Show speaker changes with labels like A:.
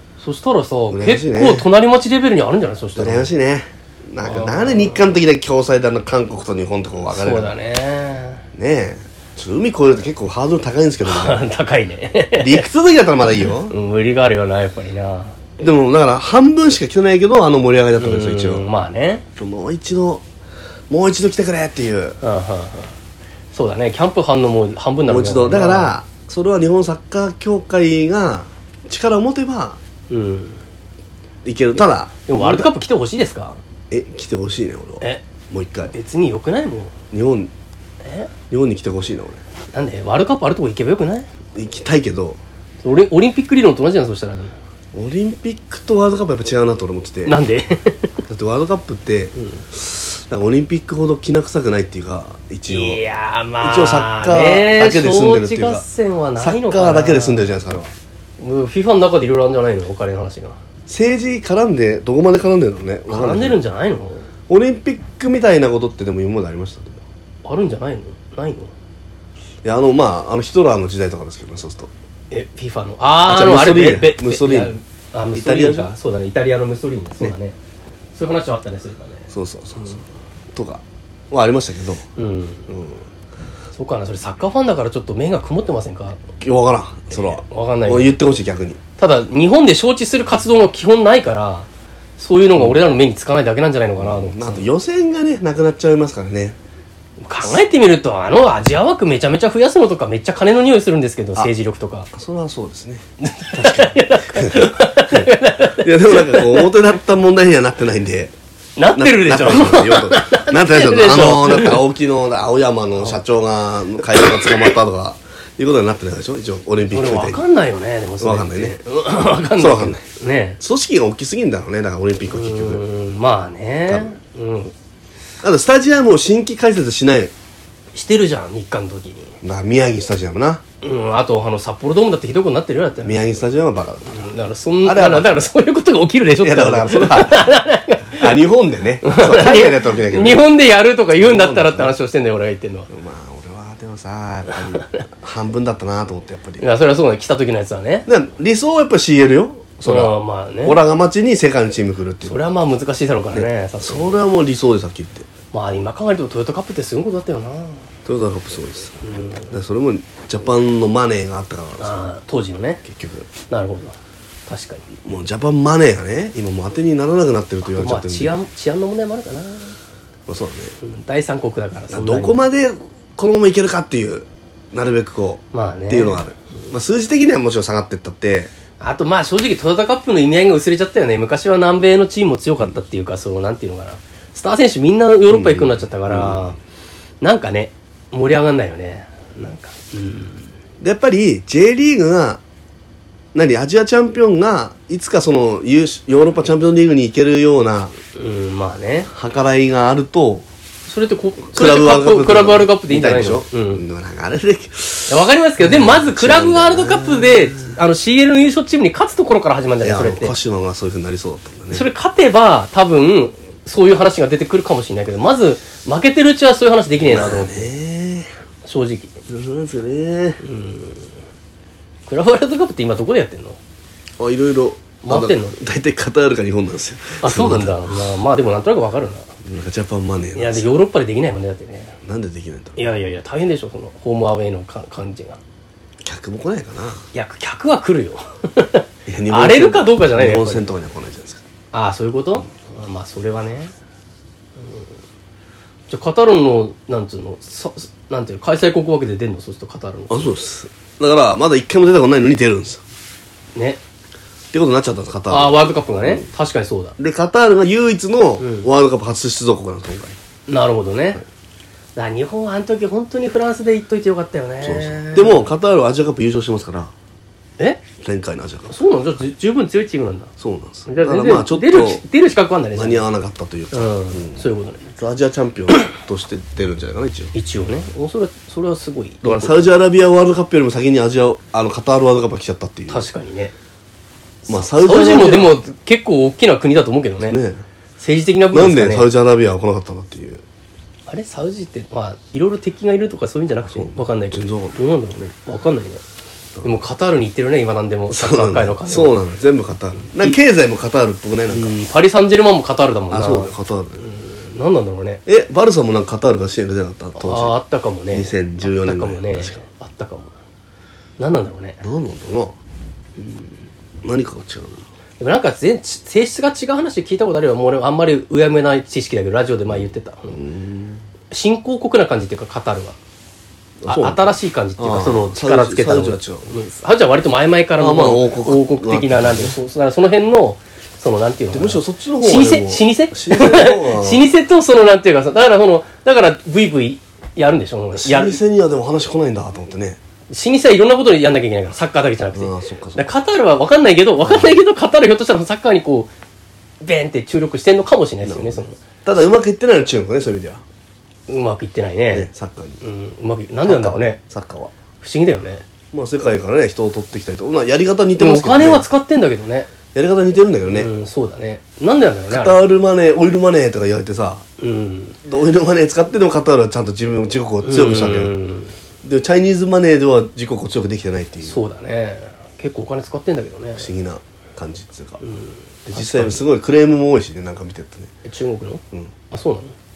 A: そしたらさ
B: ましい
A: 結
B: ね
A: 構隣町レベルにあるんじゃないそした
B: 羨ま
A: ら
B: しいねなんかなんで日韓的な共済団の韓国と日本とこう分かれ
A: そ
B: る
A: う
B: の
A: だ
B: ね
A: ね
B: えちょっと海越えるって結構ハードル高いんですけどね
A: 高いね
B: 陸続きだったらまだいいよ
A: うん無理があるよなやっぱりな
B: でもだから半分しか来てないけどあの盛り上がりだったんですよ一
A: うんまあね
B: 応もう一度もう一度来てくれっていう
A: うんうんうんそうだねキャンプ班のもう半分にな
B: もう
A: る
B: 一
A: も
B: 度
A: んな
B: だからそれは日本サッカー協会が力を持てば
A: うん
B: いけるただ
A: でもワールドカップ来てほしいですか
B: え来てほしいね俺は
A: え
B: もう一回
A: 別によくないもう
B: 日本
A: え
B: 日本に来てほしいな
A: なんでワールドカップあるとこ行けばよくない
B: 俺行きたいけど
A: オリオリンピック理論と同じじゃんそしたら
B: オリンピックとワールドカップやっぱ違うなと俺思ってて
A: なんで
B: だってワールドカップって、なんかオリンピックほどきな臭くないっていうか一応
A: いやーまあ
B: 一応サッカーだけで住んでるっていうか、
A: ね招致合戦は
B: サ
A: ない
B: ッ
A: の
B: カ
A: かな
B: ーだけで住んでるじゃないですかあれは
A: うん FIFA の中でいろいろあるんじゃないのお金の話が
B: 政治絡んでどこまで絡んでるのねわか
A: 絡んで
B: ない
A: るんじゃないの
B: オリンピックみたいなことってでも今までありましたい
A: あるんじゃないのないの
B: やあのまああのヒトラーの時代とかですけどねそうすると
A: え FIFA の
B: あ
A: あー
B: じゃあ
A: のあれ
B: ムッソリーニ
A: べべ
B: ムッソリーニ
A: べあムッ
B: イ
A: ソ
B: タ
A: リ
B: リ
A: ー
B: ア
A: ニ
B: じゃん
A: かそうだねイタリアのムッソリーニそうだねそういう話はあったねそういえばね
B: そうそうそうそう、とかはありましたけど
A: うんそうかなそれサッカーファンだからちょっと目が曇ってませんか
B: いやわからんそれは
A: わかんない
B: もう言ってほしい逆に
A: ただ日本で承知する活動の基本ないからそういうのが俺らの目につかないだけなんじゃないのかなと思って
B: あと予選がねなくなっちゃいますからね
A: 考えてみるとあのアジア枠めちゃめちゃ増やすのとかめっちゃ金の匂いするんですけど政治力とか
B: それはそうですね確かにいやでもなんかこう表立った問題にはなってないんで
A: なってるでしょ
B: なってないよくなってない
A: なってるで
B: でし
A: し
B: ょ
A: ょ
B: あのなんか青木の青山の社長が会社が捕まったとかいうことになってないでしょ一応オリンピック
A: 俺
B: みたい
A: わ
B: に
A: かんないよねでもそれ
B: わかんないね
A: うんわかん
B: そう
A: ない
B: わかんない
A: ね
B: 組織が大きすぎんだろうねだからオリンピックは
A: う
B: 結局
A: ーんまあねうん
B: あとスタジアムを新規開設しない
A: してるじゃん日韓の時に
B: な宮城スタジアムな
A: うんあとあの札幌ドームだってひどいことになってるよだって
B: 宮城スタジアムはバカだな
A: うんだからそんな
B: あれあれ
A: だからそういうことが起きるでしょっ
B: い
A: て
B: やだからそれはあ日本でねそう海外だったわけだけど
A: 日本でやるとか言うんだったらって話をしてんだよ俺が言ってんのは
B: まあ俺はあでもさやっぱり半分だったなと思ってやっぱり
A: いやそれはそうね来た時のやつはね
B: で理想はやっぱ CL よそれ
A: うん
B: は、
A: まあね
B: オラが町に世界のチーム来るっていう
A: それはまあ難しいだろうからねさすがに
B: それはもう理想でさっき言って
A: まあ今考えるとトヨタカップってすごいことだったよな
B: トヨタカップすごいです、だからそれもジャパンのマネーがあったからなんですよ
A: ああ当時のね
B: 結局
A: なるほど確かに
B: もうジャパンマネーがね今もう当てにならなくなってると言われちゃ
A: ま
B: って
A: あ
B: るん
A: 治
B: で、ま
A: 安治安の問題もあるかな、
B: あ、そうだね
A: うん第三国だからそんな
B: ど
A: に
B: こまでこのままいけるかっていうなるべくこう、
A: まあね
B: っていうのがある、まあ、数字的にはもちろん下がってったって
A: あとまあ正直トヨタカップの意味合いが薄れちゃったよね昔は南米のチームも強かったっていうかそうなんていうのかなスター選手みんなヨーロッパ行くようになっちゃったから、なんかね盛り上がんないよねなんかうん
B: でやっぱり J リーグが何アジアチャンピオンがいつかその優勝ヨーロッパチャンピオンリーグに行けるような
A: うんまあね
B: 計らいがあると
A: それってこそ
B: ク
A: れ
B: ラ
A: って
B: ブ
A: か
B: ワー
A: っ
B: ルドカッ
A: こ
B: プ
A: クラブワールドカップでいいんじゃない
B: でし
A: の
B: ょ、
A: うん
B: でもなんかあれで
A: いやわかりますけどでもまずクラブワールドカップであの CL の優勝チームに勝つところから始まるん
B: い
A: じゃ
B: や
A: ないそれって
B: 鹿島がそういうふうになりそうだったんだね
A: それ勝てば多分そういう話が出てくるかもしれないけどまず負けてるうちはそういう話できねえなと思って
B: ね
A: 正直
B: えそうなんですよね、
A: クラブワールドカップって今どこでやってんの
B: あいろいろ
A: 回ってんの
B: まだ大体カタールか日本なんですよ
A: あそうなんだまあまあでもなんとなくわかるな
B: なんかジャパンマネー
A: い
B: なん
A: や
B: です
A: で
B: よ
A: ヨーロッパでできないもんねだってね
B: なんでできないんだろ
A: いやいやいや大変でしょそのホームアウェイのか感じが
B: う客も来ないかない
A: や客は来るよ
B: いや日本戦
A: 荒れるかどうかじゃないよ
B: 日
A: やっ
B: 本
A: ぱり
B: 戦とかには来ないじゃないですか
A: ああそういうことあまあそれはね、うんじゃあカタールのなんつうのさなんていうの開催国枠で出んのそうするとカタールの
B: あそうですだからまだ一回も出たことないのに出るんですよ
A: ね
B: ってことになっちゃったんですカタ
A: あ
B: ー
A: あワールドカップがね、確かにそうだ
B: ルでカタールが唯一の
A: ん
B: ワールドカップ初出場国なんです今回
A: なるほどね、だから日本はあの時本当にフランスで行っといてよかったよね
B: そうそうでもカタールはアジアカップ優勝してますから
A: え
B: 前回のアジアカップ
A: そうなのじゃあじ十分強いチームなんだ
B: そうなんです
A: じゃ
B: よだか
A: あ
B: ら
A: 全
B: まあちょ
A: 然
B: っと
A: 出る出る資格はあんだね
B: 間に合わなかったというか、
A: うん、そういうことね
B: アジアチャンピオンとして出るんじゃないかな一応
A: 一応ねおそれはそれはすごい
B: だからサウジアラビアワールドカップよりも先にアジアあのカタールワールドカップが来ちゃったっていう
A: 確かにね
B: まあサ
A: サ
B: ウジア
A: ウ
B: ラビ
A: ジ
B: ア
A: もでも結構大きな国だと思うけどね
B: ね
A: 政治的な部
B: な
A: 分
B: ん
A: です
B: で
A: かね
B: サウジアラビアは来なかったのっていう
A: あれサウジってまあいろいろ敵がいるとかそういうんじゃなくて
B: そう
A: わかんないけど
B: 全然
A: ど
B: わか
A: うなんだろうねわかんないねでもカタールに行ってるね今なんでもサッカ
B: そう
A: ー界
B: な
A: の
B: の
A: 金
B: そうなの全部カタールなんか経済もカタールっぽくないなんか、
A: うんパリ・サンジェルマンもカタールだもんな
B: あそうだよカタール、
A: 何なんだろうね
B: えバルサもなんかカタールが支援が出なかった
A: あ
B: 当
A: ああったかもね
B: 2014
A: あったか
B: 年
A: も
B: ぐら
A: ね
B: い確か
A: あったかも何なんだろうね
B: 時何なんだろうな、うん、何かが違うな
A: でもなんか全性質が違う話聞いたことあるよもう俺あんまりうやむやない知識だけどラジオで前言ってた新興国な感じっていうかカタールはあ
B: そうなの
A: 新しい感じっていう
B: あ
A: か
B: あ
A: その力つけたの
B: サウ
A: が
B: ジは違
A: うんサウジは割と前々からの
B: あまあ王国
A: 王国的ななんていうのそうだからその辺のそのなんていうのかな
B: むしろそっちの方
A: 老舗
B: が
A: 老
B: でも老舗の方が
A: 舗 老舗とそのなんていうかさだからそのだからブイブイやるんでしょや
B: 老舗にはでも話来ないんだと思ってね
A: 老舗はいろんなことやんなきゃいけないからサッカーだけじゃなくて
B: ああそっかそっか
A: だからカタールは分かんないけど分かんないけどカタールひょっとしたらサッカーにこうベンって注力してんのかもしれないですよねその
B: ただうまくいってないの中国ねそういう意味で
A: うまくいってな
B: は、
A: いね
B: ね、サッカーに
A: うんうまくいなんでなんだろうね
B: サッカーは
A: 不思議だよね
B: まあ世界からね人を取ってきたりとまあやり方似て
A: で
B: ま
A: もお
B: すけど、ね、
A: 金は使ってんだけどね
B: やり方似てるんだけどね、
A: うんそうだねなんでなんだろうね
B: カ
A: あ
B: ター
A: れ
B: ルマネーオイルマネーとか言われてさ
A: うん
B: オイルマネー使ってでもカタールはちゃんと自分自国を強くしたんだよ、
A: うん
B: でもチャイニーズマネーでは自国を強くできてないっていう不
A: そうだね結構お金使ってんだけどね
B: 思議な感じっていうか、で実際すごいクレームも多いしねなんか見てるとね
A: 中国の
B: うん
A: あそうなの